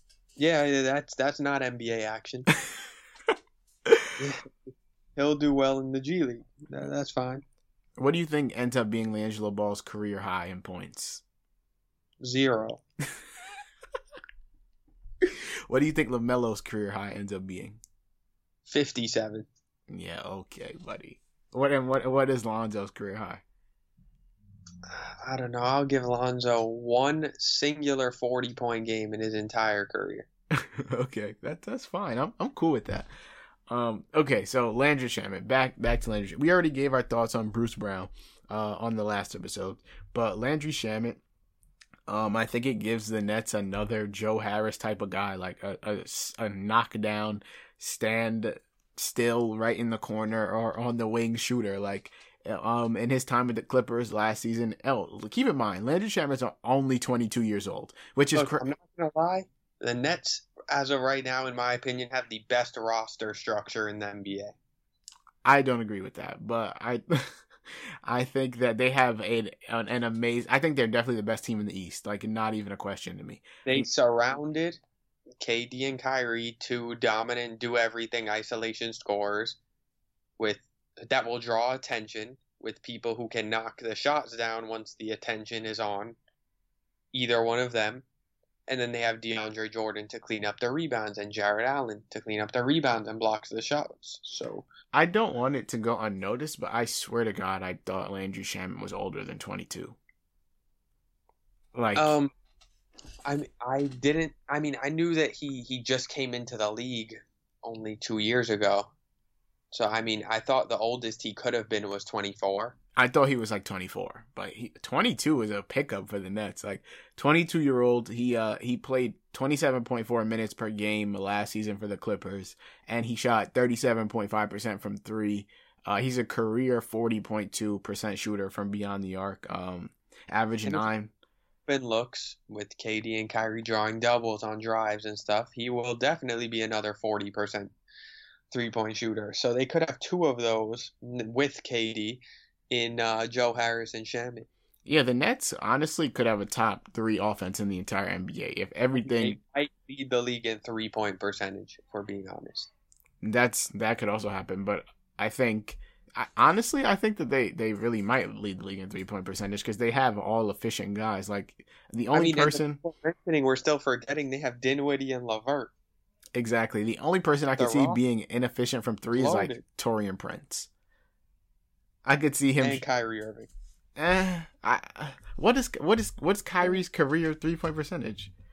Yeah, that's that's not NBA action. he'll do well in the G League. That's fine. What do you think ends up being LiAngelo Ball's career high in points? Zero. what do you think LaMelo's career high ends up being? Fifty-seven. Yeah, okay, buddy. What and what what is Lonzo's career high? I don't know. I'll give Lonzo one singular forty point game in his entire career. okay, that that's fine. I'm I'm cool with that. Um, okay, so Landry Shamet. Back back to Landry. We already gave our thoughts on Bruce Brown uh, on the last episode, but Landry Shamet. Um, I think it gives the Nets another Joe Harris type of guy, like a, a, a knockdown, stand still right in the corner or on the wing shooter. Like um in his time with the Clippers last season. Oh, keep in mind, Landry Shamet's only 22 years old, which is. Look, cr- I'm not gonna lie. The Nets, as of right now, in my opinion, have the best roster structure in the NBA. I don't agree with that, but I. I think that they have a, an, an amazing. I think they're definitely the best team in the East. Like, not even a question to me. They surrounded KD and Kyrie, two dominant, do everything isolation scores, with that will draw attention with people who can knock the shots down once the attention is on either one of them. And then they have DeAndre Jordan to clean up the rebounds and Jarrett Allen to clean up the rebounds and blocks the shots. So I don't want it to go unnoticed, but I swear to God, I thought Landry Shamet was older than 22. Like, um, I I didn't. I mean, I knew that he he just came into the league only two years ago. So I mean, I thought the oldest he could have been was 24. I thought he was like 24, but he 22 is a pickup for the Nets. Like 22 year old, he uh he played 27.4 minutes per game last season for the Clippers, and he shot 37.5 percent from three. Uh, he's a career 40.2 percent shooter from beyond the arc. Um, average nine. Open looks with KD and Kyrie drawing doubles on drives and stuff. He will definitely be another 40 percent three point shooter. So they could have two of those with KD in uh, Joe Harris and Shamet. Yeah, the Nets honestly could have a top three offense in the entire NBA if everything. They might lead the league in three point percentage, if we're being honest. That's that could also happen, but I think I, honestly, I think that they they really might lead the league in three point percentage because they have all efficient guys. Like the only I mean, person we're still forgetting they have Dinwiddie and LeVert. Exactly. The only person I could see being inefficient from three is like Taurean Prince. I could see him and Kyrie Irving. Eh, I, what is what is what's Kyrie's career three point percentage?